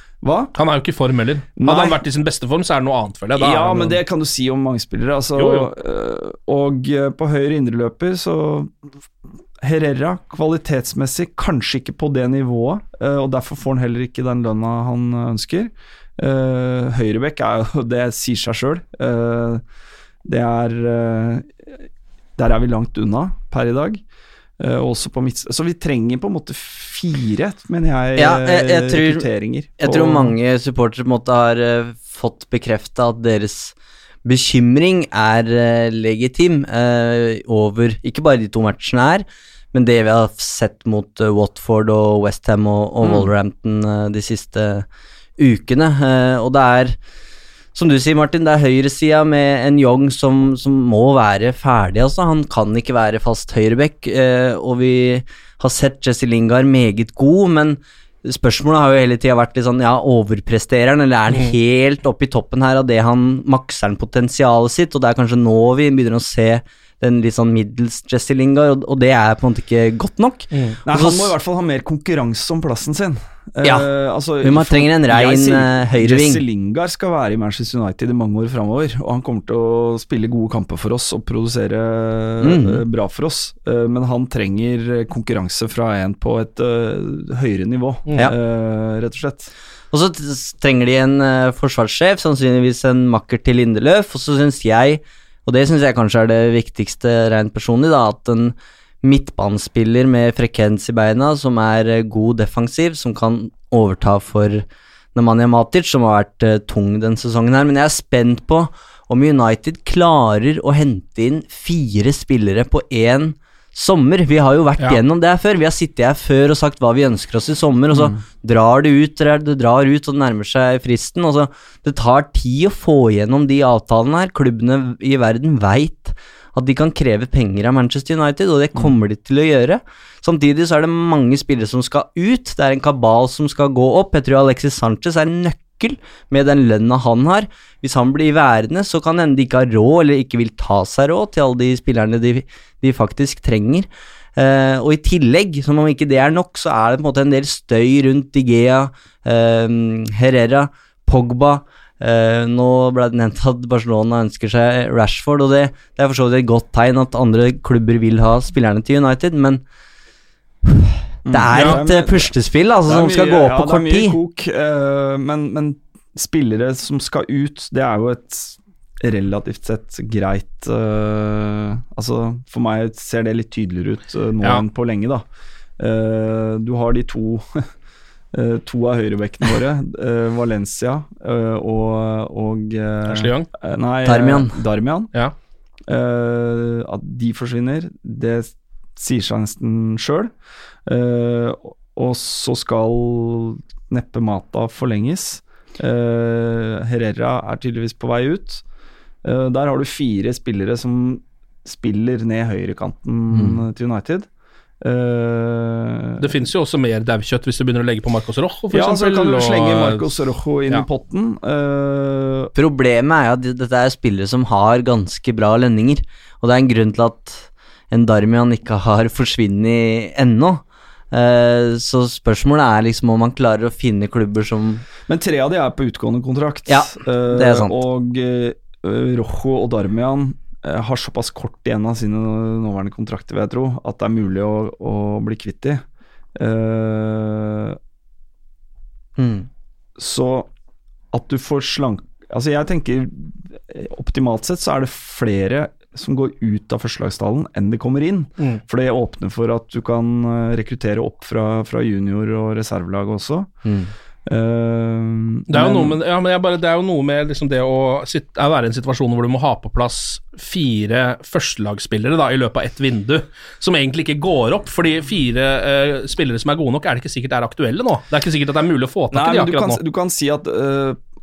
Hva? Han er jo ikke i form heller. Hadde han vært i sin beste form, så er det noe annet, føler jeg. Ja, men det kan du si om mange spillere. Altså, Jo, jo. Og på høyre indreløper så Herrera, kvalitetsmessig, kanskje ikke på det nivået, og derfor får han heller ikke den lønna han ønsker. Uh, Høyrebekk er jo Det sier seg sjøl. det er uh, Der er vi langt unna per i dag. Også på midt, så vi trenger på en måte fire, mener jeg, Ja, jeg- jeg tror- rekrutteringer. Jeg på- tror mange supportere på en måte har eh, fått bekrefta at deres bekymring er eh, legitim eh, over ikke bare de to matchene her, men det vi har sett mot eh, Watford og Westham og, og Mm. Wolverhampton eh, de siste ukene. Eh, og det er som du sier, Martin, det er høyresida med en Young som, som må være ferdig. Altså. Han kan ikke være fast høyreback, eh, og vi har sett Jesse Lingard meget god, men spørsmålet har jo hele tida vært litt sånn, ja, overpresterer han, eller er han helt oppe i toppen her av det han makser han potensialet sitt, og det er kanskje nå vi begynner å se den litt sånn middels Jesse Lingard, og, og det er på en måte ikke godt nok. Nei, han må i hvert fall ha mer konkurranse om plassen sin. Ja. uh, altså, man trenger en rein, eh, høyreving. Jesse Lingard skal være i Manchester United i mange år framover, og han kommer til å spille gode kamper for oss og produsere Mm. uh, bra for oss. uh, men han trenger konkurranse fra en på et eh, høyere nivå, mm. eh, rett og slett. Og så trenger de en eh, forsvarssjef, sannsynligvis en makker til Lindeløf, og så syns jeg, og det syns jeg kanskje er det viktigste rent personlig, da, at en midtbanespiller med frekvens i beina, som er eh, god defensiv, som kan overta for Nemanja Matic, som har vært eh, tung den sesongen her, men jeg er spent på om United klarer å hente inn fire spillere på én sommer. Vi har jo vært Ja. gjennom det her før. Vi har sittet her før og sagt hva vi ønsker oss i sommer, og så drar det ut, det drar ut og det nærmer seg fristen. Og så det tar tid å få gjennom de avtalene her. Klubbene i verden veit at de kan kreve penger av Manchester United, og det kommer de til å gjøre. Samtidig så er det mange spillere som skal ut. Det er en kabal som skal gå opp. Jeg tror Alexis Sanchez er en nøkkel med den lønna han har. Hvis han blir værende, så kan hende de ikke har råd, eller ikke vil ta seg råd til alle de spillerne de, de faktisk trenger. Eh, og i tillegg, som om ikke det er nok, så er det på en måte en del støy rundt Digea, eh, Herrera, Pogba, Eh, nå ble det nevnt at Barcelona ønsker seg Rashford, og det, det er for så vidt et godt tegn at andre klubber vil ha spillerne til United, men det er Ja, et men- eh, puslespill altså, Det mye, som skal gå opp ja, på kort er tid. kok, uh, men, men spillere som skal ut, det er jo et relativt sett greit uh, Altså, for meg ser det litt tydeligere ut nå Ja. enn på lenge, da. Eh, du har de to To av høyrebekkene våre, eh, Valencia eh, og, og eh, eh, Nei, Darmian. eh, Darmian. Ja. Eh, at de forsvinner, det sier seg nesten sjøl. og så skal neppe Mata forlenges. Eh, Herrera er tydeligvis på vei ut. Eh, der har du fire spillere som spiller ned høyrekanten til United. Eh, Det finnes jo også mer daukjøtt hvis du begynner å legge på Marcos Rojo, for ja, så kan du og- slenge Marcos Rojo inn Ja. i potten. Uh, Problemet er jo at dette er spillere som har ganske bra lønninger, og det er en grunn til at en Darmian ikke har forsvunnet ennå. Uh, så spørsmålet er liksom om man klarer å finne klubber som Men tre av de er på utgående kontrakt. Ja, det er sant. Og uh, Rojo og Darmian har såpass kort igjen av sine nåværende kontrakter, vil jeg tro, at det er mulig å, å bli kvitt de. Uh, mm. så at du får slank... Altså, jeg tenker eh, optimalt sett så er det flere som går ut av førstelagstallen enn det kommer inn. Mm. For det åpner for at du kan eh, rekruttere opp fra, fra junior- og reservelag også. Hmm. Eh, Det er men- med, ja, bare, det er jo noe med liksom det å sitte, være i en situasjon hvor du må ha på plass fire førstelagsspillere da, i løpet av ett vindu, som egentlig ikke går opp. Fordi fire uh, spillere som er gode nok, er det ikke sikkert er aktuelle nå. Det er ikke sikkert at det er mulig å få tak i de akkurat kan, nå. du kan si at uh,